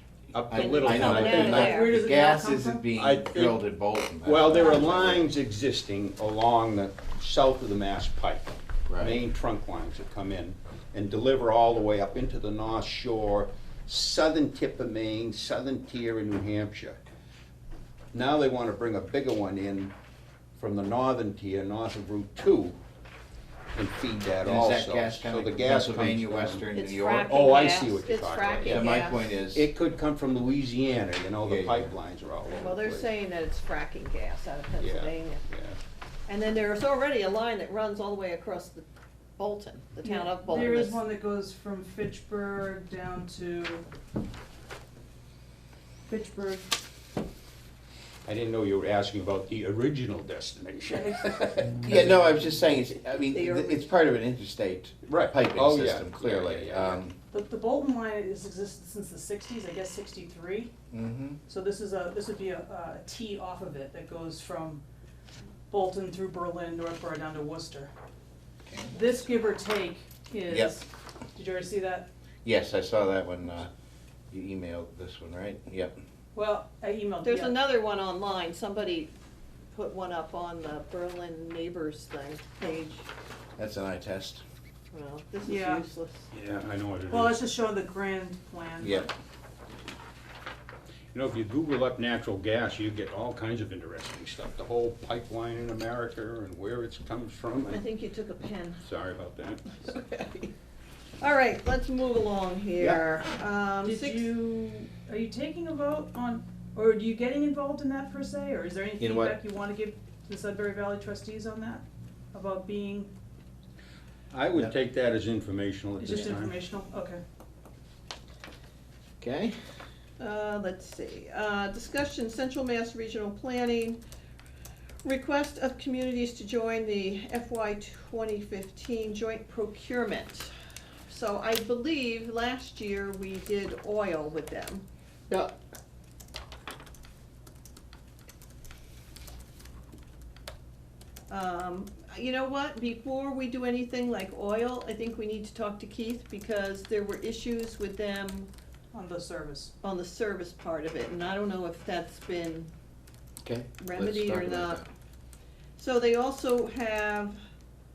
Up I- the little I one, know, I but Yeah, think. not- there. Where does The the gas gas come isn't from? I being think- drilled at Bolton. Well, there are lines existing along the south of the Mass Pike. Right. Main trunk lines that come in and deliver all the way up into the North Shore, southern tip of Maine, southern tier in New Hampshire. Now they want to bring a bigger one in from the northern tier, north of Route Two, and feed that And also. is that gas So coming the from gas comes Pennsylvania, down. Western, New It's York? fracking Oh, I gas. see what you're It's talking about. fracking Yeah, my gas. point is, It could come from Louisiana, you know, the Yeah, yeah. pipelines are all over the place. Well, they're saying that it's fracking gas out of Yeah, Pennsylvania. yeah. And then there's already a line that runs all the way across the Bolton, the town of Bolton. There is that's- one that goes from Fitchburg down to Fitchburg. I didn't know you were asking about the original destination. yeah, no, I was just saying, it's, I mean, They th- are- it's part of an interstate Right. piping Oh, yeah. system, Yeah, yeah, clearly. yeah, yeah. Um, The, the Bolton line has existed since the sixties, I guess sixty-three. mhm. So this is a, this would be a, a T off of it that goes from Bolton through Berlin, Northborough down to Worcester. Okay. This give or take Yep. is, did you ever see that? Yes, I saw that one, uh, you emailed this one, right? Yep. Well, I emailed, There's yeah. another one online, somebody put one up on the Berlin Neighbors thing, page, That's an eye test. well, this is Yeah. useless. Yeah, I know what it is. Well, it's just showing the grand Uh-huh. plan. Yep. You know, if you Google up natural gas, you get all kinds of interesting stuff. The whole pipeline in America and where it comes from. I and- think you took a pen. Sorry about that. All right, let's move along here. Um, Did six- you, are you taking a vote on, or are you getting involved in that per se, or is there any In what? feedback you wanna give to the Sudbury Valley trustees on that? About being, I Yeah. would take that as informational at it's this just time. informational, okay. Okay. Uh, let's see, uh, discussion Central Mass Regional Planning, request of communities to join the FY twenty fifteen joint procurement. So I believe last year we did oil with them. Yeah. Um, you know what, before we do anything like oil, I think we need to talk to Keith because there were issues with them On the service. on the service part of it, and I don't know if that's been Okay. remedied talk or about not. that. So they also have